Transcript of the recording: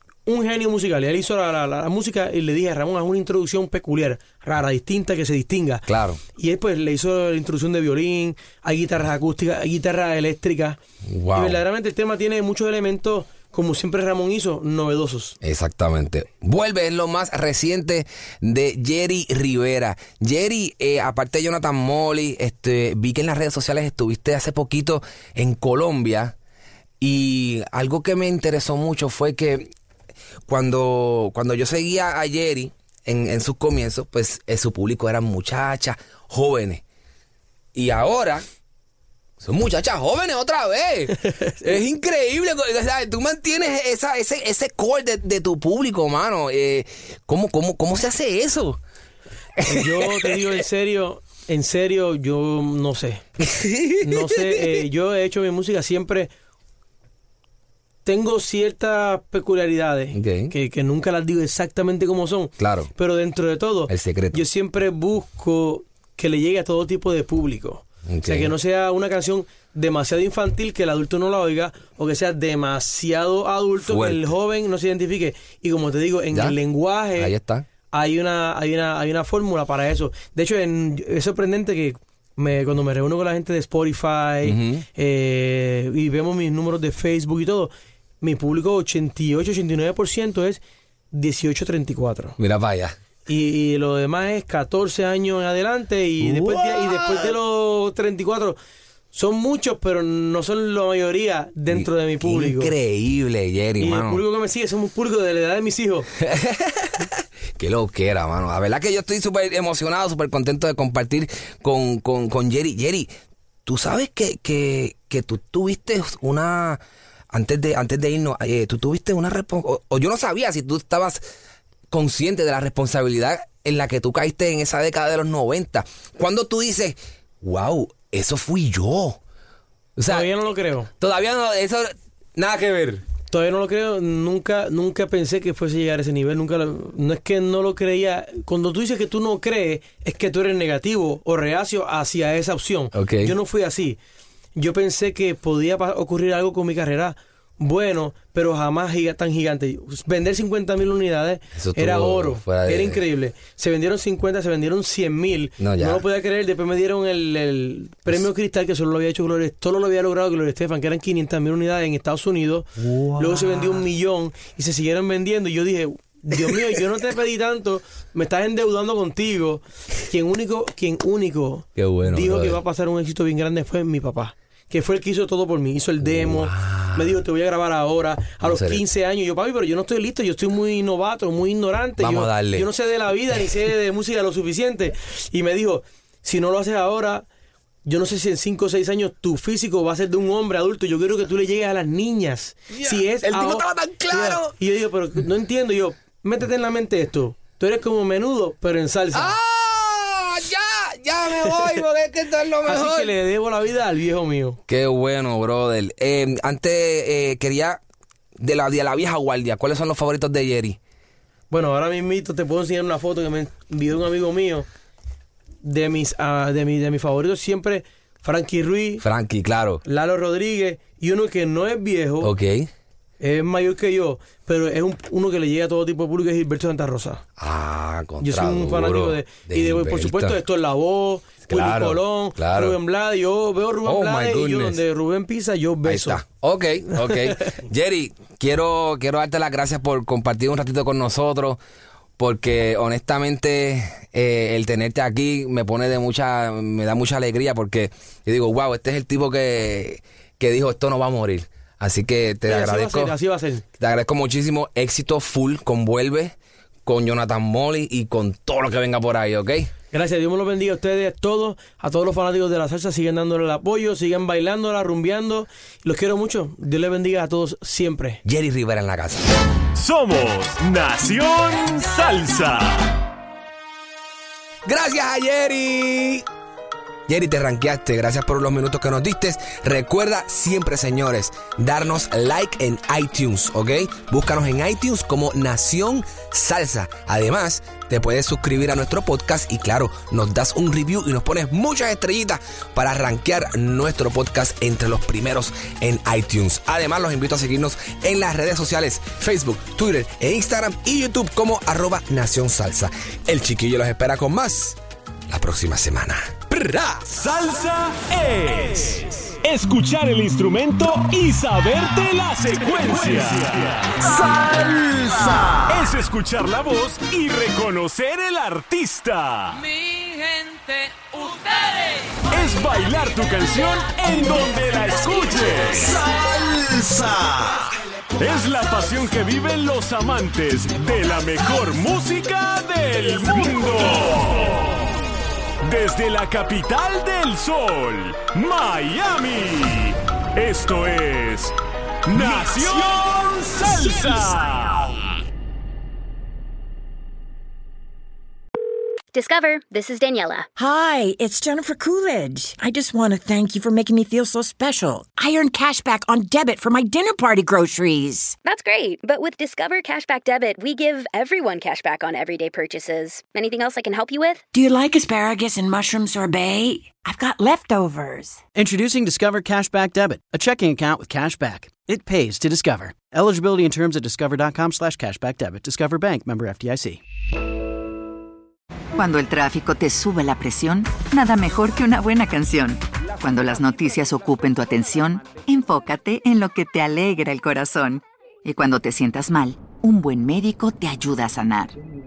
Un genio musical. Y él hizo la, la- la- la música y le dije a Ramón, haz una introducción peculiar, rara, distinta, que se distinga. Claro. Y él pues le hizo la introducción de violín, hay guitarras acústicas, hay guitarras eléctricas. Wow. Y verdaderamente el tema tiene muchos elementos, como siempre Ramón hizo, novedosos. Exactamente. Vuelve es lo más reciente de Jerry Rivera. Jerry, eh, aparte de Jonathan Molly, este, vi que en las redes sociales estuviste hace poquito en Colombia y algo que me interesó mucho fue que cuando, cuando yo seguía a Jerry en, en sus comienzos, pues eh, su público eran muchachas jóvenes. Y ahora son muchachas jóvenes otra vez. es increíble. o sea, tú mantienes esa, ese, ese core de, de tu público, mano. Eh, ¿cómo, cómo, ¿Cómo se hace eso? Yo te digo en serio, en serio, yo no sé. No sé, eh, yo he hecho mi música siempre. Tengo ciertas peculiaridades que, que nunca las digo exactamente como son. Claro. Pero dentro de todo, El secreto. yo siempre busco que le llegue a todo tipo de público. O sea, que no sea una canción demasiado infantil que el adulto no la oiga o que sea demasiado adulto Fuerte. que el joven no se identifique. Y como te digo, en ¿Ya? el lenguaje Ahí está. hay una hay una hay una fórmula para eso de hecho en- es sorprendente que me, cuando me reúno con la gente de Spotify eh, y vemos mis números de Facebook y todo mi público 88 89% es 18 34 Mira allá. Y, y lo demás es 14 años en adelante y después de, y después de los 34 son muchos pero no son la mayoría dentro de mi Qué público Increíble, Jerry, y el mano. público que me sigue somos un público de la edad de mis hijos Qué loquera, mano. La verdad que yo estoy súper emocionado, súper contento de compartir con, con, con Jerry. Jerry, tú sabes que, que, que tú tuviste una... Antes de, antes de irnos, eh, tú tuviste una responsabilidad... O, o yo no sabía si tú estabas consciente de la responsabilidad en la que tú caíste en esa década de los 90. Cuando tú dices, wow, eso fui yo. O sea, todavía no lo creo todavía no, eso, nada que ver. Todavía no lo creo, nunca nunca pensé que fuese a llegar a ese nivel, nunca lo- no es que no lo creía, cuando tú dices que tú no crees, es que tú eres negativo o reacio hacia esa opción. Ok. Yo no fui así. Yo pensé que podía ocurrir algo con mi carrera bueno, pero jamás giga- tan gigante. Vender 50 mil unidades Eso era oro, de- era increíble. Se vendieron 50, se vendieron 100 mil. No, lo podía creer. Después me dieron el, el premio Cristal, que solo lo había hecho Gloria, solo lo había logrado Gloria Estefan, que eran 500 mil unidades en Estados Unidos. Luego se vendió un millón y se siguieron vendiendo. Y yo dije, Dios mío, yo no te pedí tanto, me estás endeudando contigo. Quien único, quien único bueno, dijo que iba a pasar un éxito bien grande fue mi papá. Que fue el que hizo todo por mí. Hizo el demo. Me dijo, te voy a grabar ahora. A los a hacer 15 años. Yo, papi, pero yo no estoy listo. Yo estoy muy novato, muy ignorante. Vamos yo, a darle. Yo no sé de la vida ni sé de música lo suficiente. Y me dijo, si no lo haces ahora, yo no sé si en 5 o 6 años tu físico va a ser de un hombre adulto. Yo quiero que tú le llegues a las niñas. si es el tipo estaba tan claro. Y yo digo, pero no entiendo. Y yo, métete en la mente esto. Tú eres como menudo, pero en salsa. ¡Ah! Ya, me voy, porque es que esto es lo Así mejor. que le debo la vida al viejo mío. Qué bueno, brother. Eh, antes eh, quería de la, de la vieja guardia. ¿Cuáles son los favoritos de Jerry? Bueno, ahora mismito te puedo enseñar una foto que me envió un amigo mío de mis, ah, de, mi- de mis favoritos siempre, Frankie Ruiz, Frankie, claro. Lalo Rodríguez y uno que no es viejo, Ok. Es mayor que yo, pero es un- uno que le llega a todo tipo de público, es Gilberto Santa Rosa. Ah, contra Yo soy un fanático de... y de, por supuesto, esto es La Voz, Claro, Willy Colón, claro. Rubén Blades. Yo veo Rubén Oh, Blades y yo donde Rubén pisa, yo Ahí beso. está. Ok, ok. Jerry, quiero, quiero darte las gracias por compartir un ratito con nosotros. Porque honestamente eh, el tenerte aquí me pone de mucha, me da mucha alegría porque yo digo, wow, este es el tipo que, que dijo esto no va a morir. Así que te Sí, así va a agradezco. ser, así va a ser. Te agradezco muchísimo. Éxito full con Vuelve, con Jonathan Molly y con todo lo que venga por ahí, ¿ok? Gracias, Dios me los bendiga a ustedes todos, a todos los fanáticos de la salsa, sigan dándole el apoyo, sigan bailándola, rumbeando. Los quiero mucho. Dios les bendiga a todos siempre. Jerry Rivera en la casa. Somos Nación Salsa. Gracias a Jerry. Jerry, te ranqueaste. Gracias por los minutos que nos diste. Recuerda siempre, señores, darnos like en iTunes, ¿ok? Búscanos en iTunes como Nación Salsa. Además, te puedes suscribir a nuestro podcast y, claro, nos das un review y nos pones muchas estrellitas para rankear nuestro podcast entre los primeros en iTunes. Además, los invito a seguirnos en las redes sociales, Facebook, Twitter e Instagram y YouTube como arroba Nación Salsa. El chiquillo los espera con más la próxima semana. Salsa es escuchar el instrumento y saberte la secuencia. Salsa es escuchar la voz y reconocer el artista. Mi gente, ustedes. Es bailar tu canción en donde la escuches. Salsa. Es la pasión que viven los amantes de la mejor música del mundo. Desde la capital del sol, Miami. Esto es Nación Salsa. Discover, this is Daniela. Hi, it's Jennifer Coolidge. I just want to thank you for making me feel so special. I earned cash back on debit for my dinner party groceries. That's great, but with Discover Cashback Debit, we give everyone cash back on everyday purchases. Anything else I can help you with? Do you like asparagus and mushroom sorbet? I've got leftovers. Introducing Discover Cashback Debit, a checking account with cash back. It pays to Discover. Eligibility and terms at discover.com slash cashback debit. Discover Bank, member FDIC. Cuando el tráfico te sube la presión, nada mejor que una buena canción. Cuando las noticias ocupen tu atención, enfócate en lo que te alegra el corazón. Y cuando te sientas mal, un buen médico te ayuda a sanar.